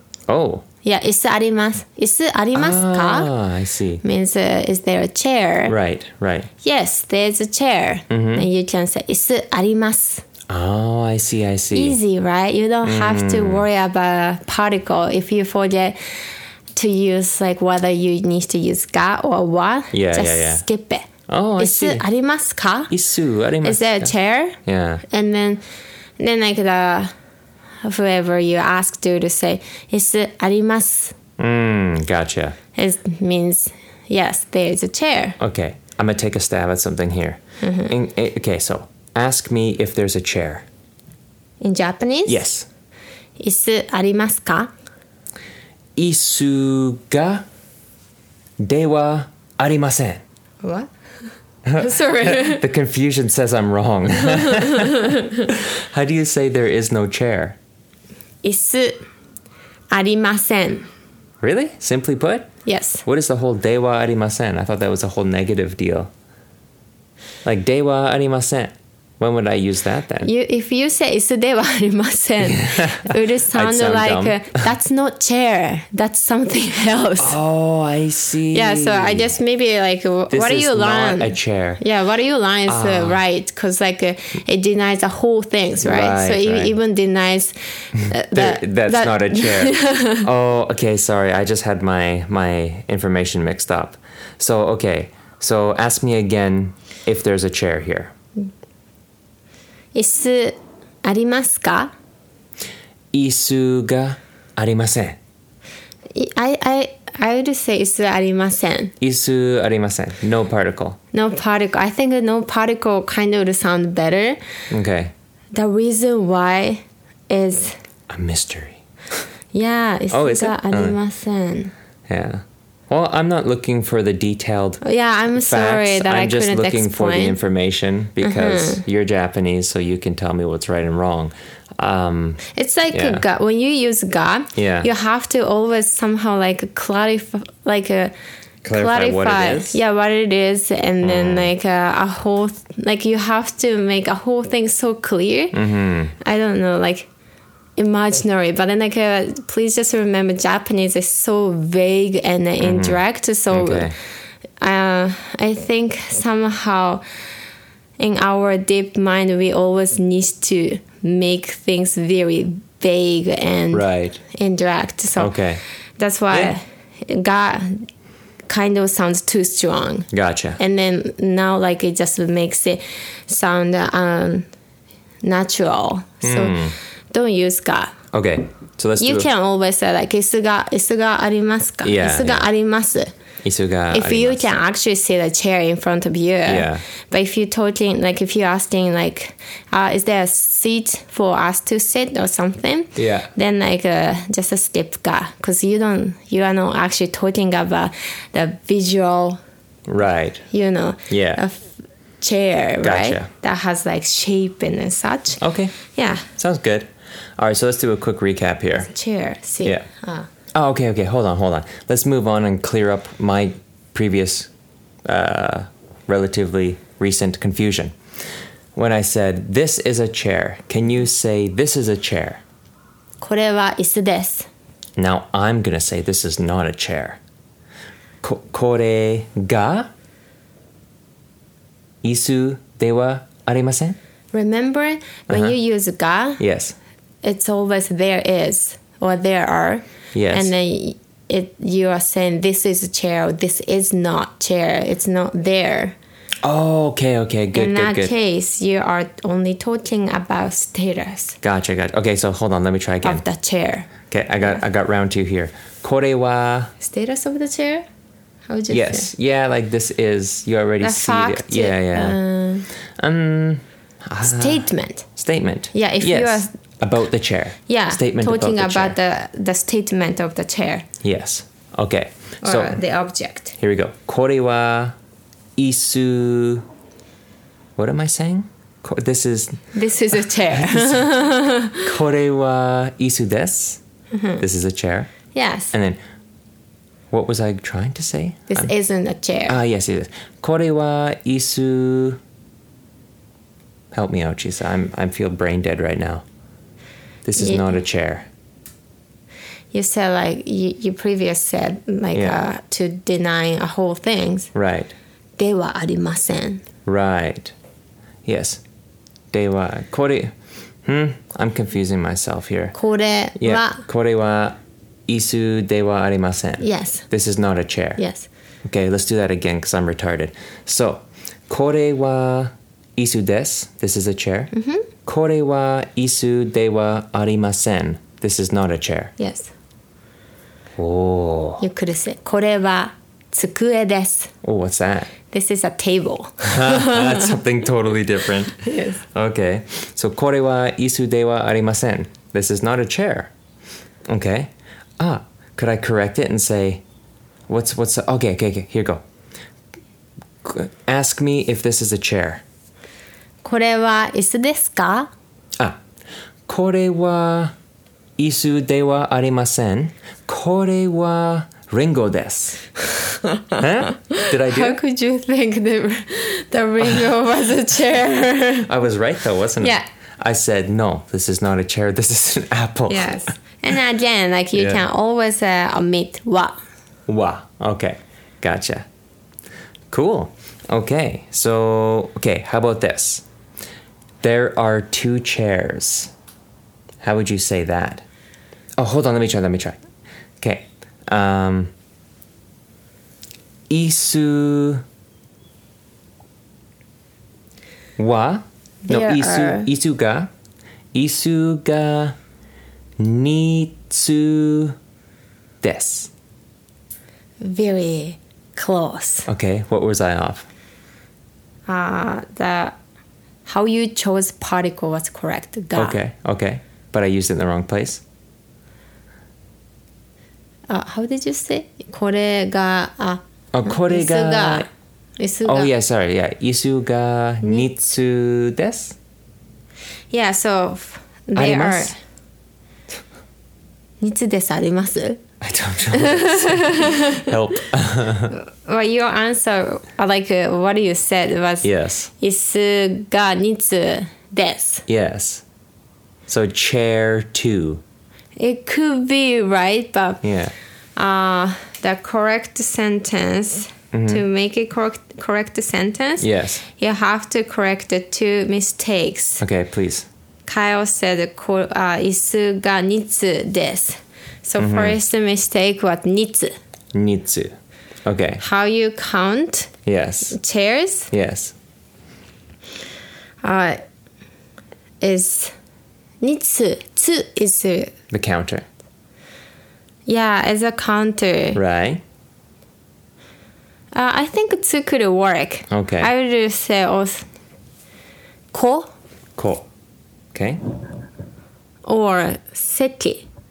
Oh, Yeah, is arimas is arimas ka ah, I see. means uh, is there a chair? Right, Mm-hmm. right. Yes, there's a chair, and you can say is arimas. Oh, I see, I see. Easy, right? You don't have Mm. to worry about particle if you forget to use like whether you need to use ga or what. Yeah, just yeah, yeah. skip it. Oh, I Is see. arimas ka? Isu arimasu. Is there a ka? chair? Yeah. and then then like the whoever you ask to to say is arimas Mm, gotcha. it means yes there's a chair Okay, I'm gonna take a stab at something here. Mm-hmm. In- eh, okay, so ask me if there's a chair. in japanese Yes. is arimas ka Isu ga dewa arimasen. what sorry The confusion says I'm wrong. How do you say there is no chair? is arimasen Really? Simply put, yes what is the whole dewa arimasen? I thought that was a whole negative deal. Like dewa arimasen. When would I use that then? you, if you say is dewa arimasen it would sound, sound like dumb. uh, that's not chair that's something else Oh, I see. yeah so i just maybe like w This what do is you learn not a chair. Yeah, what you line is Ah. uh, right because like uh, it denies the whole things, right? so Right, it right. even denies uh, There- that, that's that- not a chair. oh, okay. Sorry, I just had my my information mixed up. So okay, so ask me again if there's a chair here. Is uh, ありますか? Isu ga arimasen. I I I would say it's uh, ありません. Isu arimasen. No particle. No particle. I think uh, no particle kind of would sound better. Okay, The reason why is a mystery. yeah, it's Oh, is it? ありません. Yeah. Well, I'm not looking for the detailed yeah, I'm sorry facts. that I'm I just couldn't looking explain. for Mm-hmm. the information because you're Japanese, so you can tell me what's right and wrong. Um, It's like Yeah. a God. When you use God, Yeah. you have to always somehow like clarify, like uh, Clarify what it is? Mm. yeah, what it is, and then like uh, a whole, like you have to make a whole thing so clear. Mm-hmm. I don't know, like imaginary, but then like uh, please just remember Japanese is so vague and indirect, so. Mm-hmm. Okay. Uh, I think somehow in our deep mind we always need to make things very vague and right. indirect. So Okay. that's why God kind of sounds too strong. Gotcha. And then now like it just makes it sound um, natural. So Hmm. don't use God. Okay, so let's You do can always say like 椅子が-椅子がありますか? Yeah, 椅子があります。 Isuga. if you can actually see the chair in front of you Yeah. but if you're talking like if you're asking like uh, is there a seat for us to sit or something Yeah. then like uh, just a skip ga because you don't you are not actually talking about the visual Right. you know Yeah. of chair Gotcha. Oh. right that has like shape and such Okay, yeah sounds good. All right, so let's do a quick recap here. chair seat Yeah. Ah. Oh, okay, okay. Hold on, hold on. Let's move on and clear up my previous, uh, relatively recent confusion. When I said this is a chair, can you say this is a chair? これは椅子です。 Now I'm gonna say this is not a chair. Ko- Kore ga isu dewa arimasen? remember when Uh-huh. you use ga Yes. it's always there is or there are. Yes. And then it you are saying this is a chair or this is not chair. It's not there. Oh, okay, okay, good, In good, that good. case, you are only talking about status Gotcha, gotcha. Okay, so hold on, let me try again. of the chair. Okay, I got I got round two here. Kore wa Status of the chair? How would you say? yes, yeah, like this is you already The see it. fact. Uh, Yeah, yeah. um, statement. statement. Yeah, if you yes. about the chair. Yeah. statement talking about the chair. the, the statement of the chair yes. Okay, or so the object. here we go. Kore wa isu. What am I saying? ko- this is This is a chair. kore wa isu desu. Mm-hmm. This is a chair. yes. And then what was I trying to say? This I'm- isn't a chair. Ah, yes, it is. Kore wa isu. Help me out, Chisa. I'm I feel brain dead right now. This is Ye- not a chair. you said like you, you previous said like Yeah. uh, to denying a whole things. Right. ではありません. Right. Yes. Dewa. Kore. Hmm. I'm confusing myself here. これは Yeah. Kore wa isu dewa arimasen. yes This is not a chair. yes Okay, let's do that again because I'm retarded. So, kore wa isu des. This is a chair. Mm-hmm. Kore wa isu dewa arimasen. This is not a chair. yes. Oh, You could say これは机です. oh, what's that? This is a table. That's something totally different. yes. Okay, so kore wa isu dewa arimasen. This is not a chair. Okay. Ah, could I correct it and say, what's what's? The, okay, okay, okay. Here go. Qu- Ask me if this is a chair. これは椅子ですか? Ah, kore wa isu dewa arimasen. Kore wa ringo desu. huh? Did I do How it? could you think the the Ringo was a chair? I was right though, wasn't Yeah. I? I said no. This is not a chair. This is an apple. yes. And again, like you Yeah. can always uh, omit wa. Wow. Okay. Gotcha. Cool. Okay. So, okay, how about this? There are two chairs. How would you say that? Oh, hold on. Let me try. Let me try. Okay. Um, isu wa no There isu are- isu ga isu ga nitsu desu. Very close. Okay, what was I off? Uh, the how you chose particle was correct. Ga. Okay, okay. But I used it in the wrong place. Uh, how did you say? これが uh, Oh, kore ga. 椅子が椅子が Oh, yeah, sorry. Yeah. Isu ga nitsu desu? Yeah, so f- they are. あります。いつですあります? I don't know. what to say. Help. Well, your answer, uh, like uh, what you said, was Yes. 椅子が2つです. Yes. So chair two. It could be right, but Yeah. uh, the correct sentence Mm-hmm. to make a correct correct sentence, Yes. you have to correct the two mistakes. Okay, please. Kyle said, "こ- uh, 椅子が2つです. So Mm-hmm. first mistake was 2つ. Nitsu. Okay. How you count Yes. chairs Yes. uh, is 2つ. 2 is uh, The counter. Yeah, as a counter. Right? Uh, I think two could work. Okay. I would say also ko Ko. Okay. or seki.